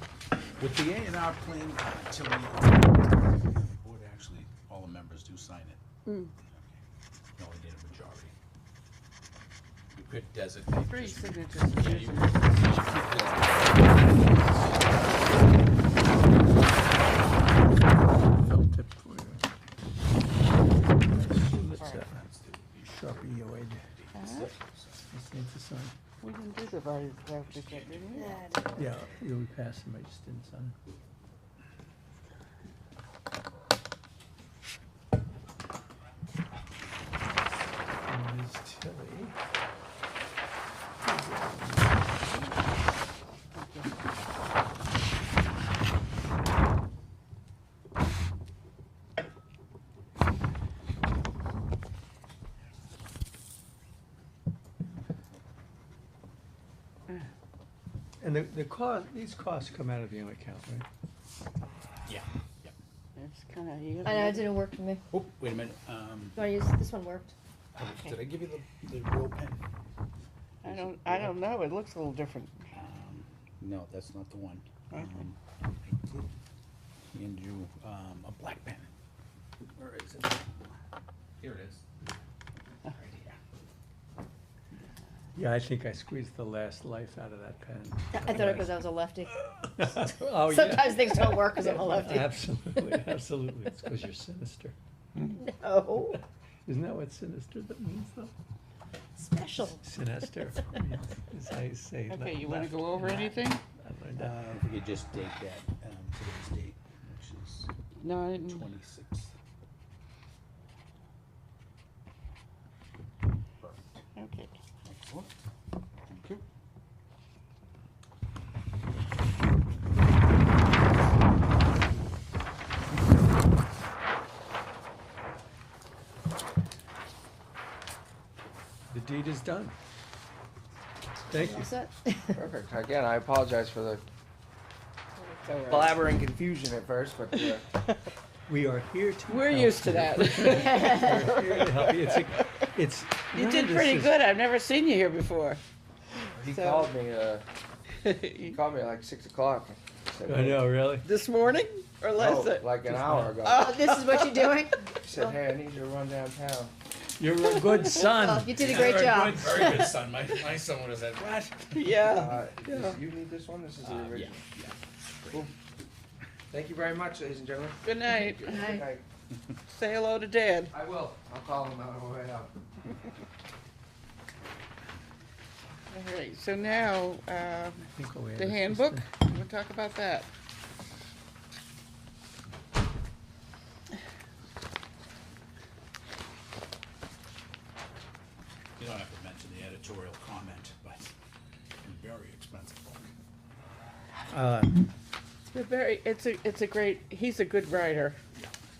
With the A and R plan, uh, Tilly, uh, board actually, all the members do sign it. Mm. Okay. No, we need a majority. You could designate. Three just- signatures is Yeah, you- usually- you should keep this. felt tip for you. Let's, uh, Sharpie your aid. Huh? Just need to sign. We didn't do the voting stuff before, didn't we? Yeah, you will pass them, I just didn't sign. And Ms. Tilly. And the, the cost, these costs come out of the other account, right? Yeah, yeah. It's kinda, you I know, it gotta, didn't work for me. Oh, wait a minute, um, Do I use, this one worked. did I give you the, the real pen? I don't, I don't know, it looks a little different. Um, No, that's not the one. Okay. Um, I did hand you, um, a black pen. Where is it? Here it is. Right here. Yeah, I think I squeezed the last life out of that pen. I I thought it because I was a lefty. Oh, yeah. Sometimes things don't work because I'm a lefty. Absolutely, absolutely. It's because you're sinister. No, Isn't that what sinister that means though? special. Sinister, as I say. le- Okay, you wanna left go over and anything? right. I learned Uh, that. If we could just date that, um, today's date, which is No, I didn't, twenty-sixth. okay. Excellent. Thank you. The deed is done. Thank you. Is that- Perfect. Again, I apologize for the blabber and confusion at first, but uh, We are here to We're help used to you. that. We're here to help you. It's, a- it's. You none did of this pretty is- good, I've never seen you here before. he So- called me. Uh, he called me at like six o'clock. Said, I know, really. This morning or No, last? night? like an hour ago. Oh, this is what you're doing? He said, "Hey, I need you to run downtown." You're a good Oh, son. You did a great job. Very good son, my, my son would have said, what? Yeah. Uh, this- you need this one. This is the Uh, original. yeah, Cool. Thank you very much, ladies and gentlemen. Good night. Hi. I, Say hello to Dad. I will. I'll call him on the way out. All right, so now, um, I think I'll add the this handbook, to- we'll talk about that. You don't have to mention the editorial comment, but very expensive book. Uh, They're very, it's a, it's a great, he's a good writer.